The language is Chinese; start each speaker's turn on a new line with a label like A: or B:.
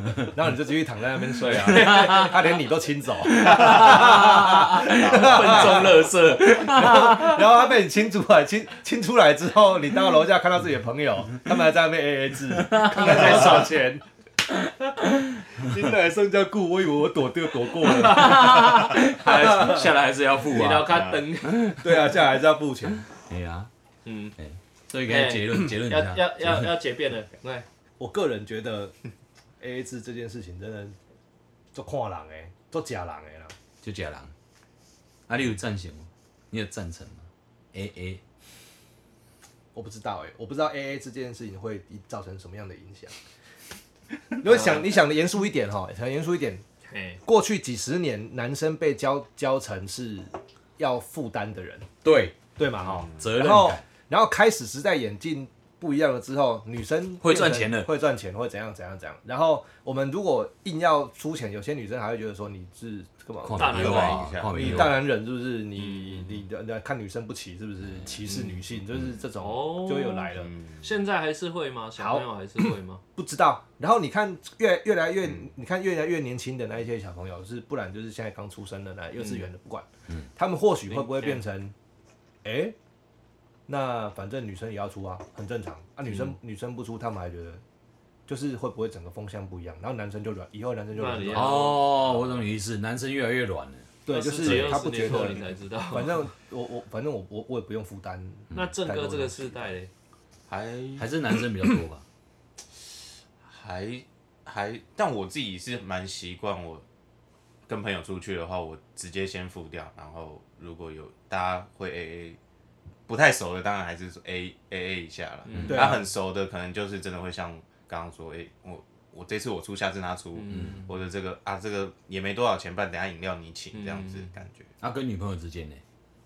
A: 然后你就继续躺在那边睡 啊，他连你都清走，
B: 笨重乐色，
A: 然后他被你清出来，清清出来之后，你到楼下看到自己的朋友，他们还在那边 A A 制，看看在少钱。你奶剩下顾，我以为我躲掉躲过了。
B: 还下来还是要付
C: 你要
B: 啊。
C: 看灯，
A: 对啊，这样还是要付钱。
B: 哎呀，哎
C: 嗯，
B: 所以给结 论结论一
C: 要
B: 下，
C: 要要要结辩了，赶快。
A: 我个人觉得 A A 制这件事情真的做看人诶，做假人诶啦。
B: 就假狼。啊，你有赞成吗？你有赞成吗？A 哎 A，
A: 我不知道哎、我不知道 A A 这件事情会造成什么样的影响。如果想你想的严肃一点哈，想严肃一点，
C: 哎，
A: 过去几十年男生被教教成是要负担的人，
B: 对，
A: 对嘛
D: 嗯
A: 哈？
B: 责任
A: 然后
B: 感，
A: 然后开始时代演进不一样了之后，女生
B: 会
A: 变成
B: 赚钱了
A: 会赚钱，会怎样怎样怎样。然后我们如果硬要出钱，有些女生还会觉得说你是干嘛？
C: 大
B: 看美国
D: 大
B: 啊，
D: 牛
B: 看美
A: 你
B: 国
A: 大
B: 啊
A: 男人是不是？
B: 嗯
A: 你你的你看女生不起是不是歧视女性？
B: 嗯
A: 就是这
C: 哦
A: 种就有来了。
D: 嗯，
C: 现在还是会吗？小朋友还是会吗？
A: 不知道。然后你看越越来越，你看越来越年轻的那一些小朋友，是不然就是现在刚出生的那幼稚园的，不管，他们或许会不会变成，嗯哎、那反正女生也要出啊，很正常啊。女生、女生不出，他们还觉得就是会不会整个风向不一样，然后男生就软，以后男生就软
C: 那你
A: 弱，
B: 哦，我懂你意思，男生越来越软了，
A: 对，就
C: 二十几
A: 是
C: 二
A: 他
C: 十
A: 不觉
C: 年后
A: 得
C: 你。才知道。
A: 反正我我反正我我我也不用负担，
C: 那正
A: 太多
C: 哥
A: 了
C: 这个世代嘞，
D: 还
B: 还是男生比较多 吧？
D: 还还，但我自己是蛮习惯，我跟朋友出去的话，我直接先付掉，然后如果有大家会 A A，不太熟的当然还是 A A A 一下了，
A: 对
D: 他
A: 啊
D: 很熟的可能就是真的会像刚刚说，哎、我我这次我出，下次他出，
C: 嗯
D: 或者这个啊这个也没多少钱，办等下饮料你请这样子感觉，
B: 啊，跟女朋友之间呢？